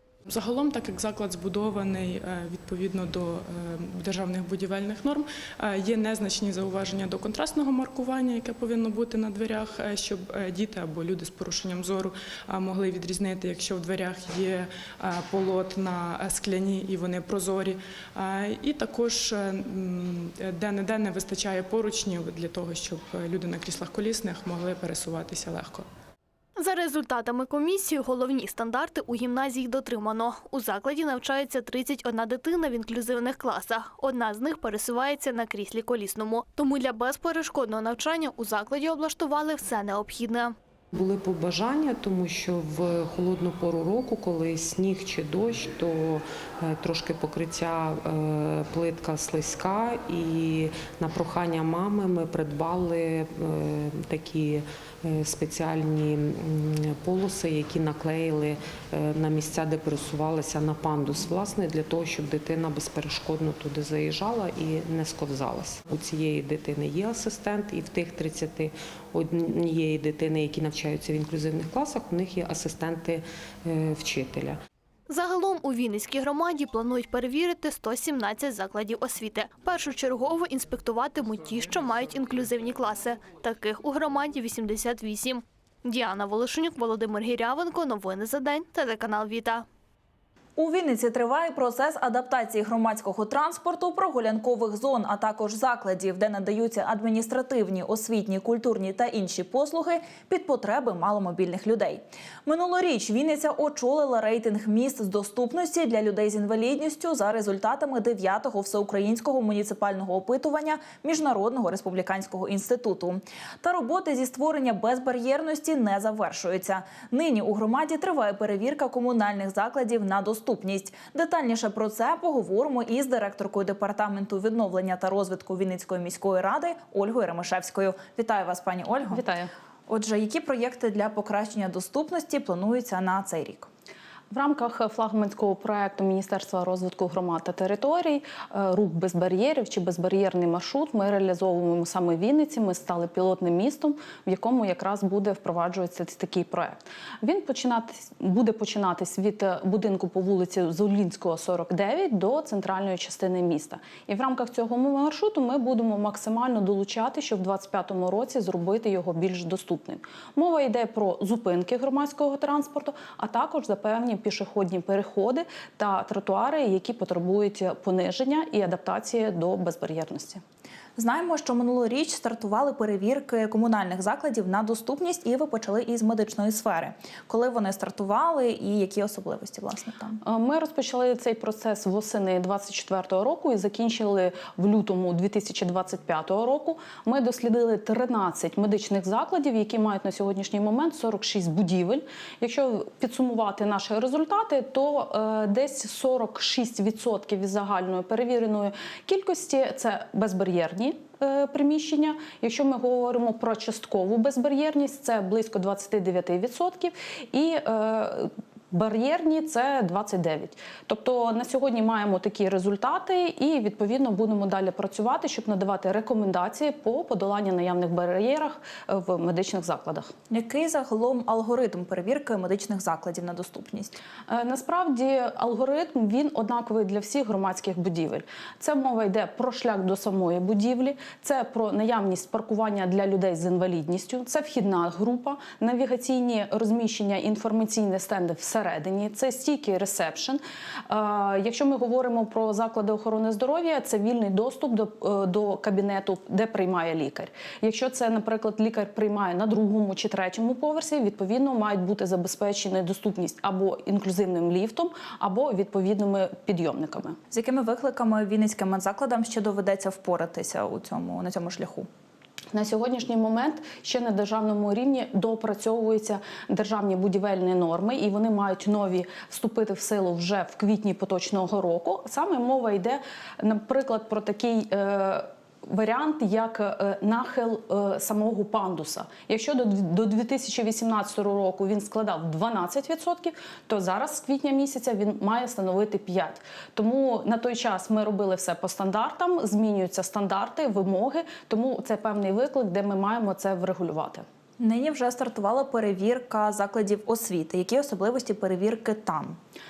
Загалом, так як заклад збудований е, відповідно до е, державних будівельних норм, е, є незначні зауваження до контрастного маркування, яке повинно бути на дверях, щоб діти або люди з порушенням зору могли відрізнити, якщо в дверях є полотна е, скляні і вони прозорі. І також де-не-де не вистачає поручнів для того, щоб люди на кріслах колісних могли пересуватися легко. За результатами комісії, головні стандарти у гімназії дотримано. У закладі навчається 31 дитина в інклюзивних класах. Одна з них пересувається на кріслі колісному. Тому для безперешкодного навчання у закладі облаштували все необхідне. Були побажання, тому що в холодну пору року, коли сніг чи дощ, то е, трошки покриття е, плитка слизька, і на прохання мами ми придбали е, такі спеціальні полоси, які наклеїли е, на місця, де пересувалися на пандус, власне, для того, щоб дитина безперешкодно туди заїжджала і не сковзалася. У цієї дитини є асистент, і в тих 31 дитини, які навчаються в інклюзивних класах, у них є асистенти е, вчителя. Загалом у Вінницькій громаді планують перевірити 117 закладів освіти. Першочергово інспектуватимуть ті, що мають інклюзивні класи. Таких у громаді 88. Діана Волошенюк, Володимир Гірявенко. Новини за день. Телеканал Віта. У Вінниці триває процес адаптації громадського транспорту, прогулянкових зон, а також закладів, де надаються адміністративні, освітні, культурні та інші послуги під потреби маломобільних людей. Минулоріч Вінниця очолила рейтинг міст з доступності для людей з інвалідністю за результатами 9-го всеукраїнського муніципального опитування Міжнародного республіканського інституту. Та роботи зі створення безбар'єрності не завершуються. Нині у громаді триває перевірка комунальних закладів на доступність. Детальніше про це поговоримо із директоркою департаменту відновлення та розвитку Вінницької міської ради Ольгою Ремешевською. Вітаю вас, пані Ольго. Вітаю. Отже, які проєкти для покращення доступності плануються на цей рік? В рамках флагманського проекту Міністерства розвитку громад та територій е, рух без бар'єрів чи безбар'єрний маршрут ми реалізовуємо саме в Вінниці. Ми стали пілотним містом, в якому якраз буде впроваджуватися такий проект. Він починатись буде починатись від е, будинку по вулиці Золінського, 49 до центральної частини міста. І в рамках цього маршруту ми будемо максимально долучати, щоб в 2025 році зробити його більш доступним. Мова йде про зупинки громадського транспорту, а також за певні пішохідні переходи та тротуари, які потребують пониження і адаптації до безбар'єрності. Знаємо, що минулоріч стартували перевірки комунальних закладів на доступність, і ви почали із медичної сфери. Коли вони стартували, і які особливості власне там? Е, Ми розпочали цей процес восени 24 року і закінчили в лютому 2025 року. Ми дослідили 13 медичних закладів, які мають на сьогоднішній момент 46 будівель. Якщо підсумувати наші результати, то е, десь 46% від загальної перевіреної кількості це безбар'єрні приміщення. Якщо ми говоримо про часткову безбар'єрність, це близько 29%. І е, Бар'єрні це 29. Тобто на сьогодні маємо такі результати, і відповідно будемо далі працювати, щоб надавати рекомендації по подоланню наявних бар'єрах е, в медичних закладах. Який загалом алгоритм перевірки медичних закладів на доступність? Е, Насправді алгоритм він однаковий для всіх громадських будівель. Це мова йде про шлях до самої будівлі, це про наявність паркування для людей з інвалідністю, це вхідна група, навігаційні розміщення, інформаційні стенди всередині, це стійкий ресепшн. Е, Якщо ми говоримо про заклади охорони здоров'я, це вільний доступ до, е, до кабінету, де приймає лікар. Якщо це, наприклад, лікар приймає на другому чи третьому поверсі, відповідно мають бути забезпечені доступність або інклюзивним ліфтом, або відповідними підйомниками. З якими викликами вінницьким медзакладам ще доведеться впоратися у цьому на цьому шляху? На сьогоднішній момент ще на державному рівні допрацьовуються державні будівельні норми, і вони мають нові вступити в силу вже в квітні поточного року. Саме мова йде, наприклад, про такий. Варіант як е, нахил е, самого пандуса. Якщо до 2018 року він складав 12%, то зараз з квітня місяця він має становити 5%. Тому на той час ми робили все по стандартам, змінюються стандарти, вимоги. Тому це певний виклик, де ми маємо це врегулювати. Нині вже стартувала перевірка закладів освіти. Які особливості перевірки там?